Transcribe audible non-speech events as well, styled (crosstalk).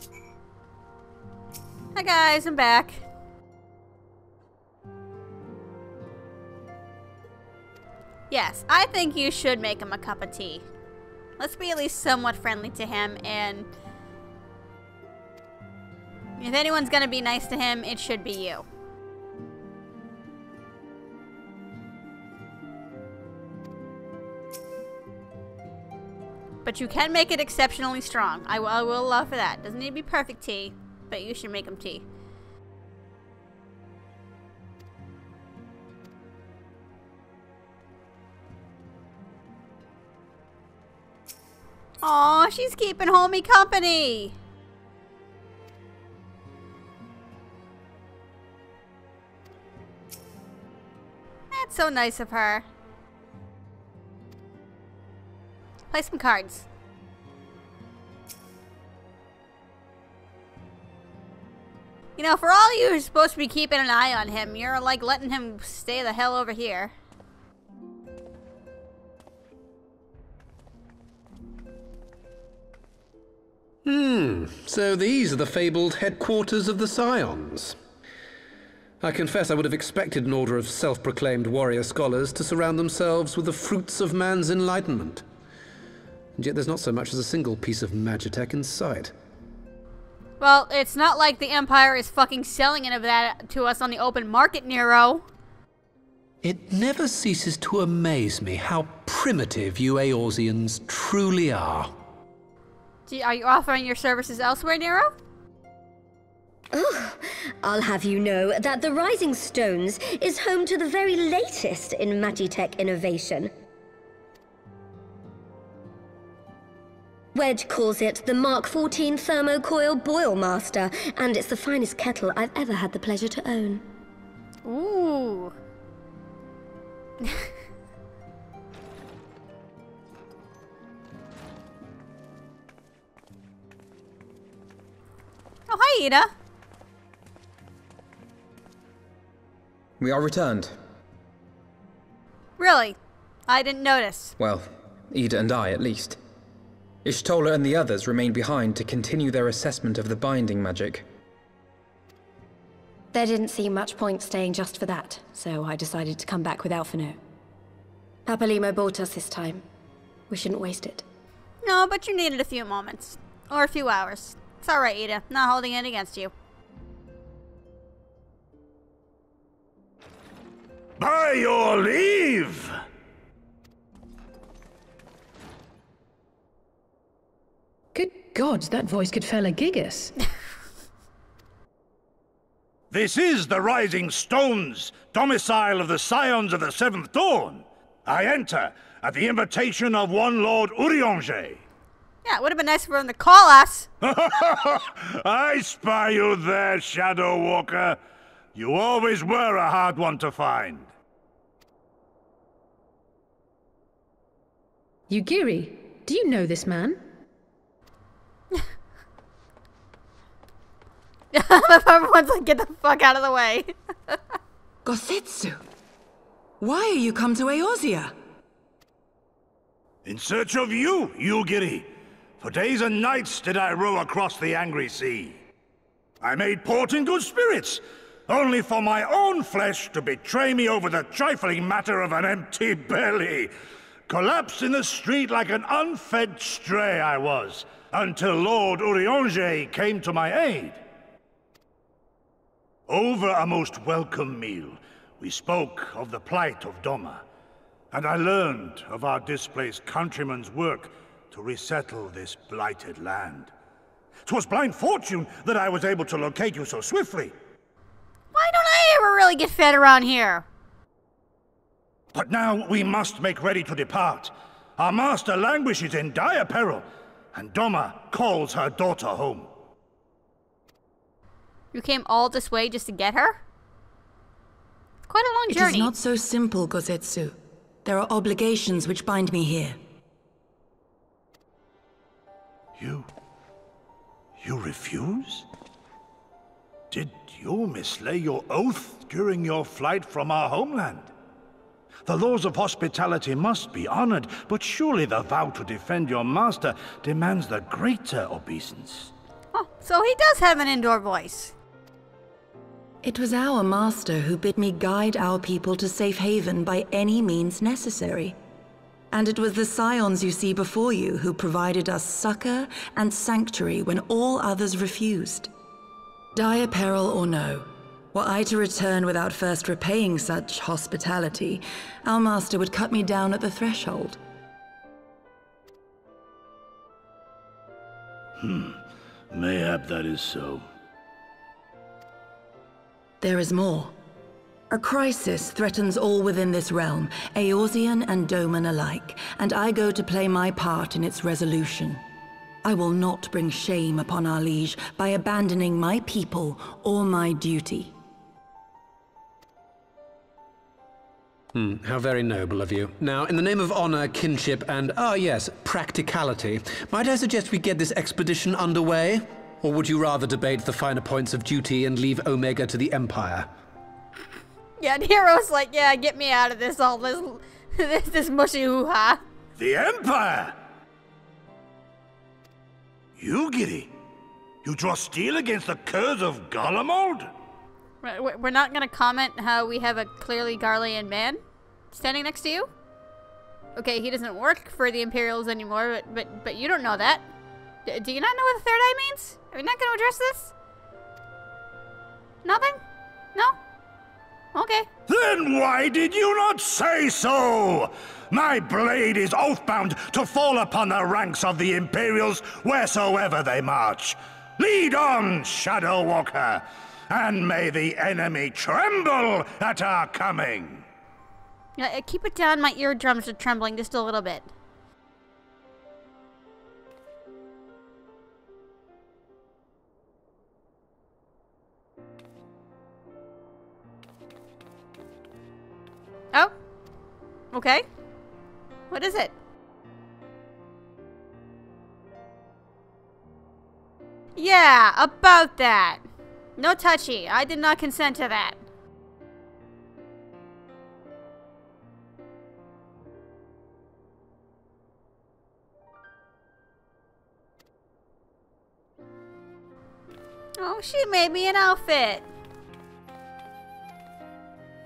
Hi guys, I'm back. Yes, I think you should make him a cup of tea. Let's be at least somewhat friendly to him and... If anyone's gonna be nice to him, it should be you. But you can make it exceptionally strong. I, I will allow for that. Doesn't need to be perfect tea, but you should make them tea. Aw, she's keeping homie company. That's so nice of her. Play some cards. You know, for all you who's supposed to be keeping an eye on him, you're like letting him stay the hell over here. Hmm, so these are the fabled headquarters of the Scions. I confess I would have expected an order of self-proclaimed warrior scholars to surround themselves with the fruits of man's enlightenment. And yet there's not so much as a single piece of Magitech in sight. Well, it's not like the Empire is fucking selling any of that to us on the open market, Nero. It never ceases to amaze me how primitive you Eorzeans truly are. Are you offering your services elsewhere, Nero? Oh, I'll have you know that the Rising Stones is home to the very latest in Magitech innovation. Wedge calls it the Mark 14 Thermocoil Boil Master, and it's the finest kettle I've ever had the pleasure to own. Ooh. (laughs) oh, hi, Yda. We are returned. Really? I didn't notice. Well, Ida and I, at least. Y'shtola and the others remained behind to continue their assessment of the binding magic. There didn't seem much point staying just for that, so I decided to come back with Alphinaud. Papalymo bought us this time. We shouldn't waste it. No, but you needed a few moments. Or a few hours. It's alright, Yda. Not holding it against you. By your leave! Good gods, that voice could fell a gigas. (laughs) This is the Rising Stones, domicile of the Scions of the Seventh Dawn. I enter at the invitation of one Lord Urianger. Yeah, it would have been nice for him to call us. (laughs) I spy you there, Shadow Walker. You always were a hard one to find. Yugiri, do you know this man? (laughs) Everyone's like, get the fuck out of the way. (laughs) Gosetsu, why are you come to Eorzea? In search of you, Yugiri. For days and nights did I row across the angry sea. I made port in good spirits, only for my own flesh to betray me over the trifling matter of an empty (laughs) belly. Collapsed in the street like an unfed stray I was, until Lord Urianger came to my aid. Over a most welcome meal, we spoke of the plight of Doma, and I learned of our displaced countrymen's work to resettle this blighted land. 'Twas blind fortune that I was able to locate you so swiftly. Why don't I ever really get fed around here? But now we must make ready to depart. Our master languishes in dire peril, and Doma calls her daughter home. You came all this way just to get her? Quite a long It is journey. It is not so simple, Gosetsu. There are obligations which bind me here. You. You refuse? Did you mislay your oath during your flight from our homeland? The laws of hospitality must be honored, but surely the vow to defend your master demands the greater obeisance. Oh, so he does have an indoor voice. It was our master who bid me guide our people to safe haven by any means necessary. And it was the scions you see before you who provided us succor and sanctuary when all others refused. Dire peril or no, were I to return without first repaying such hospitality, our master would cut me down at the threshold. Hmm, mayhap that is so. There is more. A crisis threatens all within this realm, Eorzean and Doman alike, and I go to play my part in its resolution. I will not bring shame upon our liege by abandoning my people or my duty. Hmm, how very noble of you. Now, in the name of honor, kinship, and, ah yes, practicality, might I suggest we get this expedition underway? Or would you rather debate the finer points of duty and leave Omega to the Empire? Yeah, and Nero's like, yeah, get me out of this, all this, this, (laughs) this mushy hoo-ha. The Empire! You, Giddy? You draw steel against the curse of Garlemald? Right, we- We're not gonna comment how we have a clearly Garlean man standing next to you. Okay, he doesn't work for the Imperials anymore, but but, but you don't know that. D- do you not know what the third eye means? Are we not gonna address this? Nothing? No? Okay. Then why did you not say so? My blade is oathbound to fall upon the ranks of the Imperials wheresoever they march. Lead on, Shadow Walker, and may the enemy tremble at our coming. Uh, uh, keep it down. My eardrums are trembling just a little bit. Okay. What is it? Yeah, about that. No touchy. I did not consent to that. Oh, she made me an outfit.